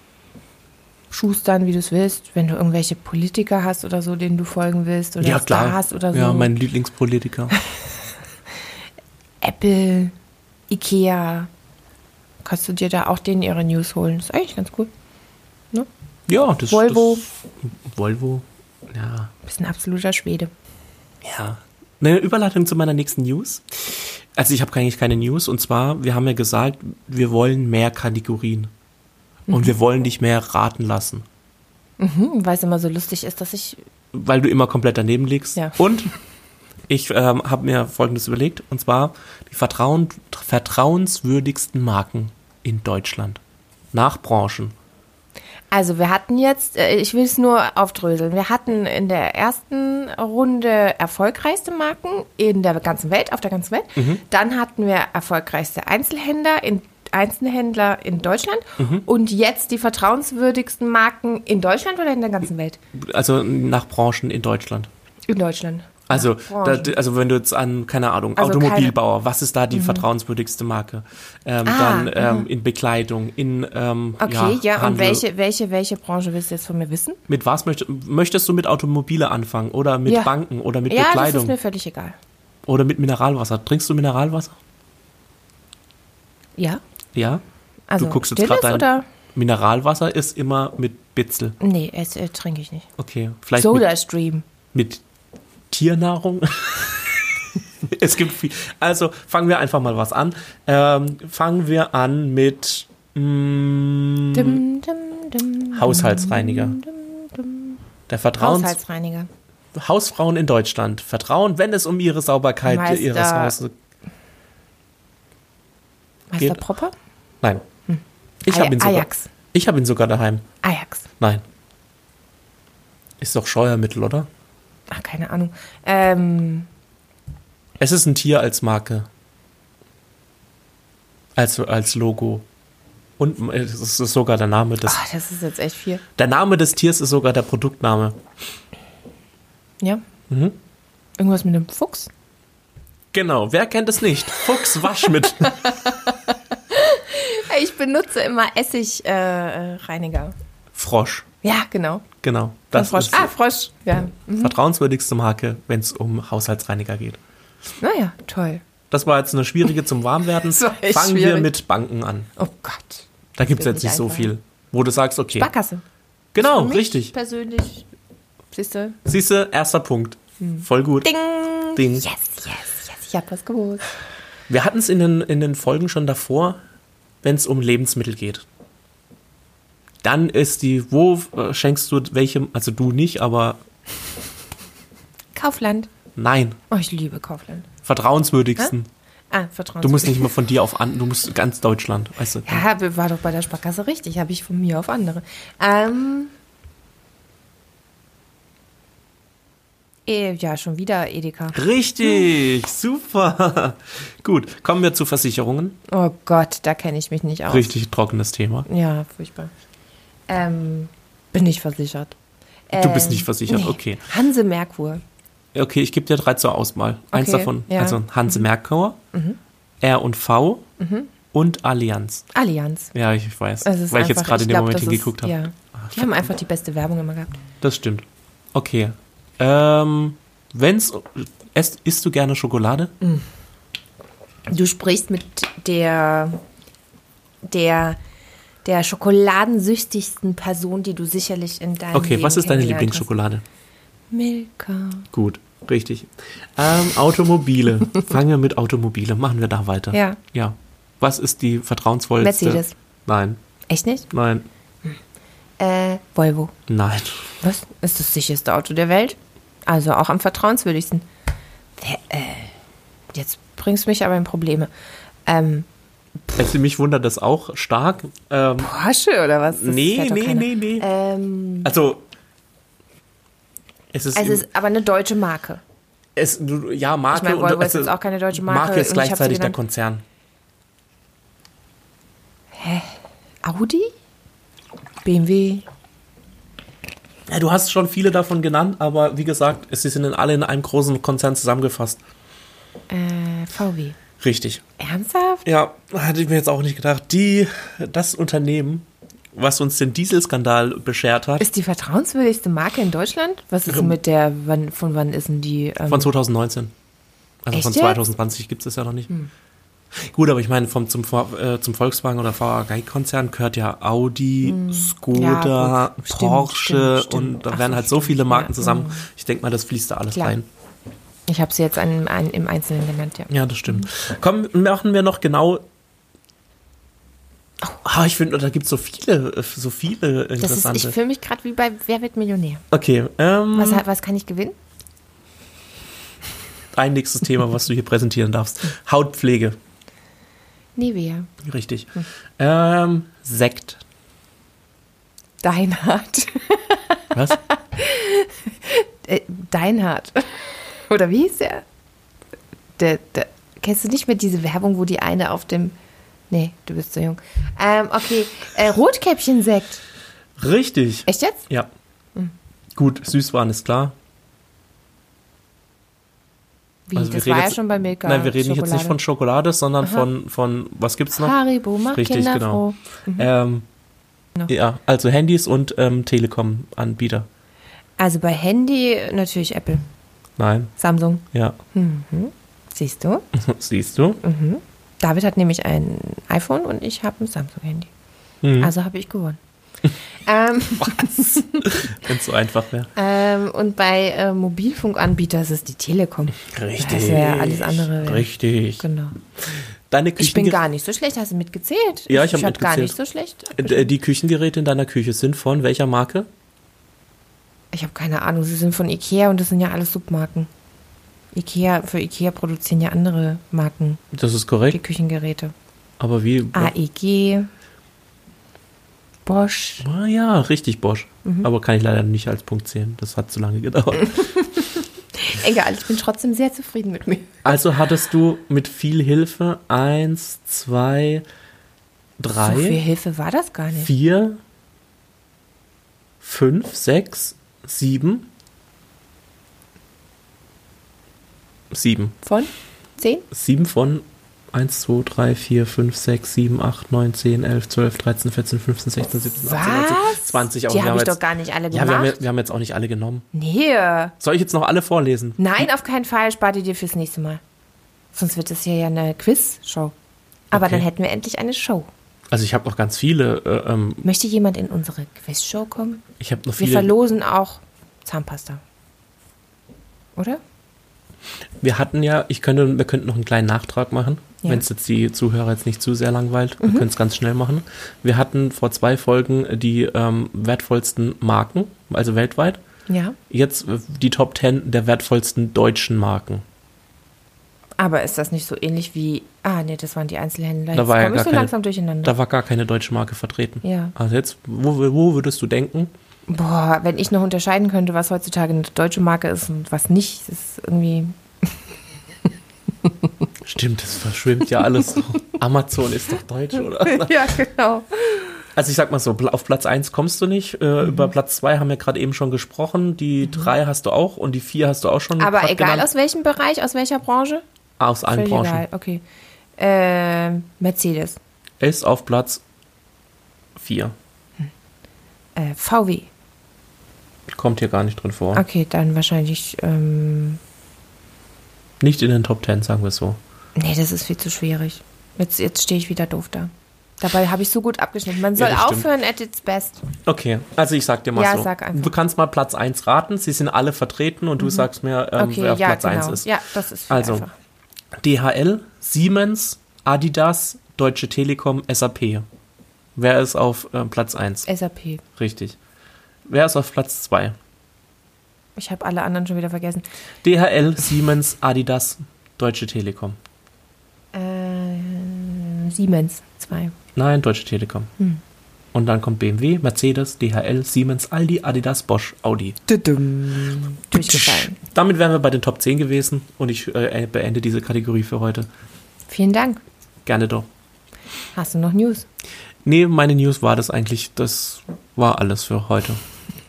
schustern, wie du es willst. Wenn du irgendwelche Politiker hast oder so, denen du folgen willst oder ja, klar. Stars oder so. Ja, mein Lieblingspolitiker. Apple, Ikea. Kannst du dir da auch denen ihre ne? News holen. Ist eigentlich ganz cool. Ja, das Volvo. Das, Volvo. Ja, Bist ein absoluter Schwede. Ja. Eine Überleitung zu meiner nächsten News. Also ich habe eigentlich keine News und zwar, wir haben ja gesagt, wir wollen mehr Kategorien. Und wir wollen dich mehr raten lassen. Mhm, weil es immer so lustig ist, dass ich. Weil du immer komplett daneben liegst. Ja. Und ich ähm, habe mir folgendes überlegt, und zwar die vertrauen, vertrauenswürdigsten Marken in Deutschland. Nach Branchen. Also wir hatten jetzt, äh, ich will es nur aufdröseln, wir hatten in der ersten Runde erfolgreichste Marken in der ganzen Welt, auf der ganzen Welt. Dann hatten wir erfolgreichste Einzelhändler in Einzelhändler in Deutschland und jetzt die vertrauenswürdigsten Marken in Deutschland oder in der ganzen Welt? Also nach Branchen in Deutschland. In Deutschland. Also, da, Branchen. also wenn du jetzt an, keine Ahnung, Also Mhm. Automobilbauer, was ist da die vertrauenswürdigste Marke? Ähm, Ah, dann ähm, in Bekleidung, in ähm, Okay, ja, und Handel. welche, welche, welche Branche willst du jetzt von mir wissen? Mit was möchtest, möchtest du mit Automobile anfangen? Oder mit Ja. Banken oder mit ja, das ist Bekleidung? mir völlig egal. Oder mit Mineralwasser? Trinkst du Mineralwasser? Ja? Ja? Also du guckst jetzt gerade stilles dein oder? Mineralwasser ist immer mit Bitzel. Nee, es äh, trinke ich nicht. Okay. Vielleicht mit, Soda Stream. mit Tiernahrung? es gibt viel. Also fangen wir einfach mal was an. Ähm, fangen wir an mit mh, Dim, dim, dim. Haushaltsreiniger. Der Vertrauens Haushaltsreiniger. Hausfrauen in Deutschland vertrauen, wenn es um ihre Sauberkeit Meister- ihres Hauses. Meister Geht- Propper? Nein. Ich habe ihn sogar. Hm. Ajax. Ich habe ihn sogar daheim. Ajax. Nein. Ist doch Scheuermittel, oder? Ach, keine Ahnung. Ähm, Es ist ein Tier als Marke. Als, als Logo. Und es ist sogar der Name des. ah, das ist jetzt echt viel. Der Name des Tiers ist sogar der Produktname. Ja. Mhm. Irgendwas mit einem Fuchs? Genau, wer kennt es nicht? Fuchs Waschmittel. Ich benutze immer Essigreiniger. Frosch. ja, genau. Genau. Von Das Frosch. ist Ah, Frosch. Ja. Mhm. vertrauenswürdigste Marke, wenn es um Haushaltsreiniger geht. Naja, toll. Das war jetzt eine schwierige zum Warmwerden. Das war echt Fangen wir schwierig. mit Banken an. Oh Gott. Da gibt es Wird jetzt nicht nicht so einfach. viel, wo du sagst, okay. Sparkasse. Genau, Für mich richtig. Persönlich. Siehst du? Siehst du, erster Punkt. Voll gut. Hm. Ding. Ding. Yes, yes, yes. Ich hab was gewusst. Wir hatten es in den, in den Folgen schon davor, wenn es um Lebensmittel geht. Dann ist die, wo äh, schenkst du welchem, also du nicht, aber Kaufland. nein, Oh, ich liebe Kaufland. vertrauenswürdigsten. Ah, Vertrauen. Du musst nicht mal von dir auf an, du musst ganz Deutschland, weißt du. Ja, hab- war doch bei der Sparkasse richtig. Habe ich von mir auf andere. Ähm. Eh, ja, schon wieder Edeka. Richtig, super. Gut, kommen wir zu Versicherungen. Oh Gott, da kenne ich mich nicht aus. Richtig trockenes Thema. Ja, furchtbar. Ähm, bin nicht versichert. Du bist Ähm, nicht versichert, okay. Hanse Merkur. Okay, ich gebe dir drei zur Auswahl. Eins Okay, davon, ja. Mhm. also Hanse Merkur, R und V und Allianz. Allianz. Ja, ich ich weiß, Mhm. Es ist weil ich einfach, jetzt gerade in dem glaub, Moment das ist- hingeguckt habe. Ja. Die haben einfach die beste Werbung immer gehabt. Das stimmt. Okay. Ähm, wenn's esst, isst du gerne Schokolade? Du sprichst mit der, der, der schokoladensüchtigsten Person, die du sicherlich in deinem Okay, Leben was ist deine kennengelernt hast. Lieblingsschokolade? Milka. Gut, richtig. Ähm, Automobile. Fangen wir mit Automobile. Machen wir da weiter. Ja. Ja. Was ist die vertrauensvollste? Mercedes. Nein, Echt nicht? nein, Äh, Volvo. nein. Was? Ist das sicherste Auto der Welt? Also auch am vertrauenswürdigsten. Wer, äh, jetzt bringst du mich aber in Probleme. Ähm, Also mich wundert das auch stark. Ähm, Porsche oder was? Das Nee, fährt doch nee, keiner. nee, nee. Ähm, Also, es ist, also im- es ist aber eine deutsche Marke. es, du- ja, Marke. meine, Volvo und, ist jetzt auch keine deutsche Marke Marke ist und ich hab sie gleichzeitig der genannt. Konzern. Audi? BMW? Ja, du hast schon viele davon genannt, aber wie gesagt, es- sie sind in alle in einem großen Konzern zusammengefasst. Äh, VW. Richtig. Ernsthaft? Ja, hatte ich mir jetzt auch nicht gedacht. Die, das Unternehmen, was uns den Dieselskandal beschert hat, Ist die vertrauenswürdigste Marke in Deutschland? Was ist denn mit der, wann, von wann ist denn die? Ähm, von 2019. Also Echt von jetzt? Hm. 2020 gibt es ja noch nicht. Gut, aber ich meine, vom, zum, Vor- äh, zum Volkswagen oder VW-Konzern gehört ja Audi, Hm. Ja, Skoda, gut. Stimmt, Porsche stimmt, stimmt. und da Ach werden so, halt so stimmt. viele Marken Ja, hm. zusammen. Ich denke mal, das fließt da alles Klar. rein. Ich habe sie jetzt an, an, im Einzelnen genannt, ja. Ja, das stimmt. Hm. Komm, machen wir noch genau. Ah, ich finde, da gibt es so viele, äh, so viele Das ist, ich interessante. fühle mich gerade wie bei Wer wird Millionär? okay, ähm, Was, was kann ich gewinnen? dein nächstes Thema, was du hier präsentieren darfst. Hautpflege, Nivea. richtig. Ähm, Sekt. Deinhard. Was? Äh, Deinhard. Oder wie hieß der? Der, der? Kennst du nicht mehr diese Werbung, wo die eine auf dem. Nee, du bist zu jung. Ähm, okay, äh, Rotkäppchensekt. richtig. Echt jetzt? Ja. Gut, Süßwaren ist klar. Wie? Also wir das reden war ja jetzt- schon bei Milka. Nein, wir reden jetzt nicht von Schokolade. Schokolade, sondern von, von, was gibt's noch? Haribo, macht Richtig, Kinder genau. froh. Ähm, Mhm. Noch. ja, also Handys und ähm, Telekom-Anbieter. Also bei Handy natürlich Apple, Nein, Samsung. ja. Siehst du? Siehst du? David hat nämlich ein iPhone und ich habe ein Samsung-Handy. Mhm. Also habe ich gewonnen. ähm, Wenn es so einfach wäre. ähm, und bei äh, Mobilfunkanbietern ist es die Telekom. Das wäre alles andere. wär- Richtig. Genau. Deine Ich bin Küchengerä- gar nicht so schlecht. Hast du mitgezählt? Ja, ich hab hatte mitgezählt. gar Äh, nicht so schlecht. D- Die Küchengeräte in deiner Küche sind von welcher Marke? Ich habe keine Ahnung. Sie sind von Ikea und das sind ja alles Submarken. Ikea, für Ikea produzieren ja andere Marken Das ist die korrekt. Küchengeräte. Aber wie? Ah, AEG, Bosch. Ah ja, richtig, Bosch. Mhm. Aber kann ich leider nicht als Punkt zählen. Das hat zu lange gedauert. Egal, ich bin trotzdem sehr zufrieden mit mir. Also hattest du mit viel Hilfe eins, zwei, So viel drei, Hilfe war das gar nicht. vier, fünf, sechs, sieben. Sieben. Von zehn? Sieben von 1, 2, 3, 4, 5, 6, 7, 8, 9, 10, 11, 12, 13, 14, 15, 16, 17, 18, 19, Was? 20. Die wir habe haben ich jetzt- doch gar nicht alle Ja, wir haben, gemacht. jetzt- wir haben jetzt auch nicht alle genommen. Nee. Soll ich jetzt noch alle vorlesen? Nein, auf keinen Fall. Spart ihr dir fürs nächste Mal. Sonst wird das hier ja eine Quiz-Show. Aber Okay. dann hätten wir endlich eine Show. Also ich habe noch ganz viele. Äh, ähm, Möchte jemand in unsere Quiz-Show kommen? ich habe noch Wir viele. verlosen auch Zahnpasta. Oder? Wir hatten ja, ich könnte, wir könnten noch einen kleinen Nachtrag machen, Ja. Mhm. wenn es jetzt die Zuhörer jetzt nicht zu sehr langweilt. Wir können es ganz schnell machen. Wir hatten vor zwei Folgen die ähm, wertvollsten Marken, also weltweit. Ja. Jetzt äh, die Top 10 der wertvollsten deutschen Marken. Aber ist das nicht so ähnlich wie. Ah, nee, das waren die Einzelhändler. Da Jetzt war ja komme ich gar so keine- langsam durcheinander. Da war gar keine deutsche Marke vertreten. Ja. Also jetzt, wo, wo würdest du denken? Boah, wenn ich noch unterscheiden könnte, was heutzutage eine deutsche Marke ist und was nicht, das ist irgendwie. Stimmt, das verschwimmt ja alles. so. Amazon ist doch deutsch, oder? ja, genau. Also ich sag mal so, pl- auf Platz 1 kommst du nicht. Äh, Mhm. Über Platz 2 haben wir gerade eben schon gesprochen. Die 3 hast du auch und die 4 hast du auch schon Aber grad egal genannt. aus welchem Bereich, aus welcher Branche? aus allen Völlig Branchen. egal, okay. Ähm, Mercedes, Ist auf Platz 4. äh, VW. Kommt hier gar nicht drin vor. Okay, dann wahrscheinlich. Ähm, Nicht in den Top 10, sagen wir es so. nee, das ist viel zu schwierig. Jetzt, jetzt stehe ich wieder doof da. Dabei habe ich so gut abgeschnitten. Man soll das stimmt. aufhören at its best. Okay, also ich sag dir mal Ja, so. sag einfach. Mhm. Du kannst mal Platz 1 raten. Sie sind alle vertreten und du sagst mir, ähm, Okay, wer auf ja, Platz 1 genau. ist. Ja, das ist viel Also, einfach. DHL, Siemens, Adidas, Deutsche Telekom, SAP. Wer ist auf äh, Platz 1? SAP. Richtig. Wer ist auf Platz 2? Ich habe alle anderen schon wieder vergessen. DHL, Siemens, Adidas, Deutsche Telekom. Äh, Siemens 2. Nein, Deutsche Telekom. Und dann kommt BMW, Mercedes, DHL, Siemens, Aldi, Adidas, Bosch, Audi. Durchgefallen. Damit wären wir bei den Top 10 gewesen und ich äh, beende diese Kategorie für heute. Vielen Dank. Gerne doch. Hast du noch News? Nee, meine News war das eigentlich. Das war alles für heute.